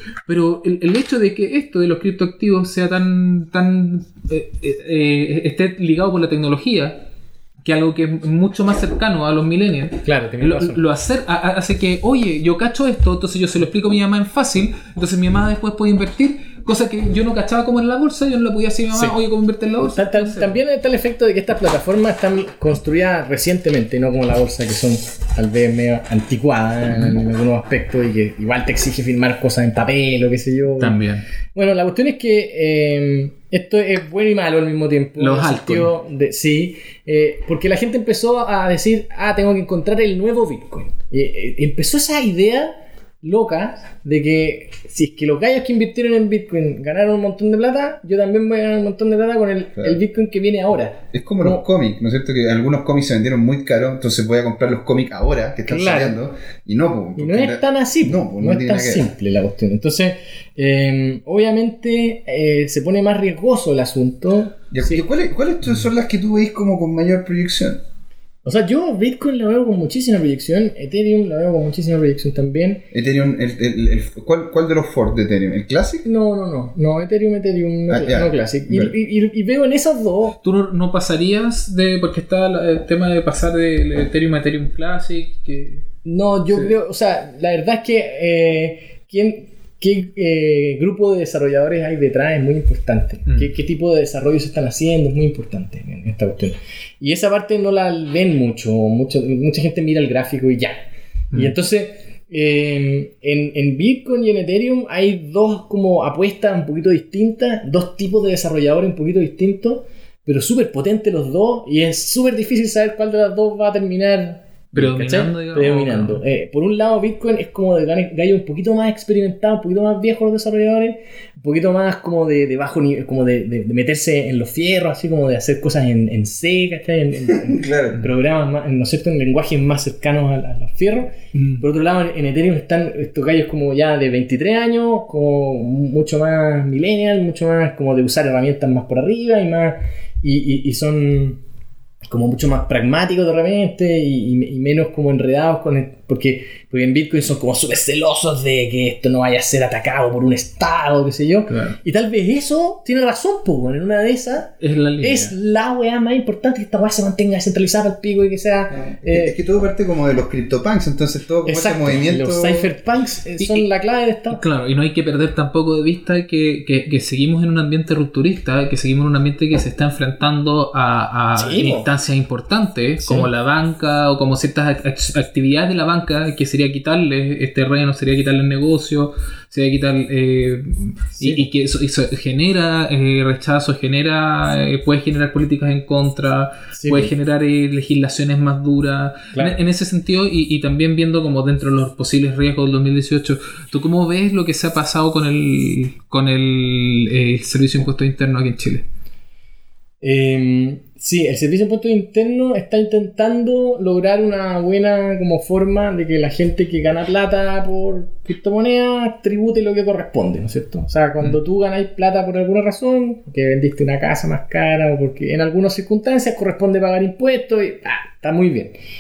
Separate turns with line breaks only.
Pero el, el hecho de que esto de los criptoactivos sea tan, tan eh, eh, eh, esté ligado con la tecnología, que algo que es mucho más cercano a los millennials,
Claro,
lo, lo hacer, hace que, oye, yo cacho esto, entonces yo se lo explico a mi mamá en fácil, entonces mi mamá después puede invertir, cosa que yo no cachaba como en la bolsa, yo no le podía decir a mi mamá,
Sí.
oye, ¿cómo invierte en la bolsa?
Ta- ta-
Entonces,
También está el efecto de que estas plataformas están construidas recientemente, no como la bolsa, que son tal vez medio anticuadas en, en algunos aspectos y que igual te exige firmar cosas en papel o qué sé yo.
También.
Bueno, la cuestión es que eh, esto es bueno y malo al mismo tiempo.
Los
de- sí, eh, porque la gente empezó a decir, ah, tengo que encontrar el nuevo Bitcoin. Y, eh, empezó esa idea loca de que si es que los gallos que invirtieron en Bitcoin ganaron un montón de plata, yo también voy a ganar un montón de plata con el,
Claro.
el Bitcoin que viene ahora.
Es como
No.
los cómics, ¿no es cierto? Que algunos cómics se vendieron muy caros, entonces voy a comprar los cómics ahora que están
Claro.
saliendo. Y no, po,
Y no es tan así,
No,
no,
pues no
es
tiene
tan simple la cuestión. Entonces, eh, obviamente eh, se pone más riesgoso el asunto.
¿Y-
Sí.
¿Cuáles cuáles tú- son las que tú veis como con mayor proyección?
O sea, yo Bitcoin lo veo con muchísima proyección, Ethereum lo veo con muchísima proyección también.
Ethereum, el, el- el- ¿cuál, ¿cuál de los Ford de Ethereum? ¿El Classic?
No, no, no, no, Ethereum, Ethereum, no,
Ah,
no Classic. Y,
Vale.
y- y- y veo en esas dos,
Tú no, no pasarías de, porque está la- el tema de pasar de Ethereum a Ethereum Classic, que...
no, yo
Sí.
creo, o sea, la verdad es que eh, ¿quién, qué eh, grupo de desarrolladores hay detrás es muy importante.
Mm.
¿Qué, qué tipo de desarrollo se están haciendo es muy importante en esta cuestión. Y esa parte no la ven mucho, mucho mucha gente mira el gráfico y ya.
Mm.
Y entonces, eh, en, en Bitcoin y en Ethereum hay dos como apuestas un poquito distintas, dos tipos de desarrolladores un poquito distintos. pero súper potentes los dos y es súper difícil saber cuál de las dos va a terminar
Predominando, digamos.
Predominando. Eh, por un lado, Bitcoin es como de gallo un poquito más experimentado, un poquito más viejo los desarrolladores, un poquito más como de, de bajo nivel, como de, de- de meterse en los fierros, así como de hacer cosas en, en C, ¿cachai? En, en- en
Claro.
programas, más, ¿no es cierto? En lenguajes más cercanos a, a los fierros.
Mm.
Por otro lado, en Ethereum están estos gallos como ya de 23 años, como mucho más millennial, mucho más como de usar herramientas más por arriba y más y, y- y son como mucho más pragmáticos de repente y, y- menos como enredados con el- porque, porque en Bitcoin son como súper celosos de que esto no vaya a ser atacado por un estado, qué sé yo.
Claro.
Y tal vez eso tiene razón, pues, bueno, en una de esas
Es la línea.
es la weá más importante que esta weá se mantenga descentralizada al pico y que sea... eh,
es que todo parte como de los CryptoPunks, entonces todo como
Exacto,
ese movimiento.
los cypherpunks eh, son
y-
la clave de esta.
Claro, y no hay que perder tampoco de vista que, que- que seguimos en un ambiente rupturista, que seguimos en un ambiente que se está enfrentando a, a
Sí,
instancias importantes,
Sí.
como la banca o como ciertas ac- ac- actividades de la banca, que sería quitarle este terreno, sería quitarle el negocio, sería quitar. eh,
Sí.
y, y que eso, eso genera eh, rechazo, genera eh, puede generar políticas en contra,
Sí,
puede
po.
generar eh, legislaciones más duras.
Claro.
En, en ese sentido, y, y también viendo como dentro de los posibles riesgos del 2018, ¿tú cómo ves lo que se ha pasado con el con el eh, Servicio de Impuestos Internos aquí en Chile?
Eh, sí, el Servicio de Impuestos Internos está intentando lograr una buena como forma de que la gente que gana plata por criptomonedas tribute lo que corresponde, ¿no es cierto? O sea, cuando tú ganáis plata por alguna razón, porque vendiste una casa más cara o porque en algunas circunstancias corresponde pagar impuestos y ah, está muy bien.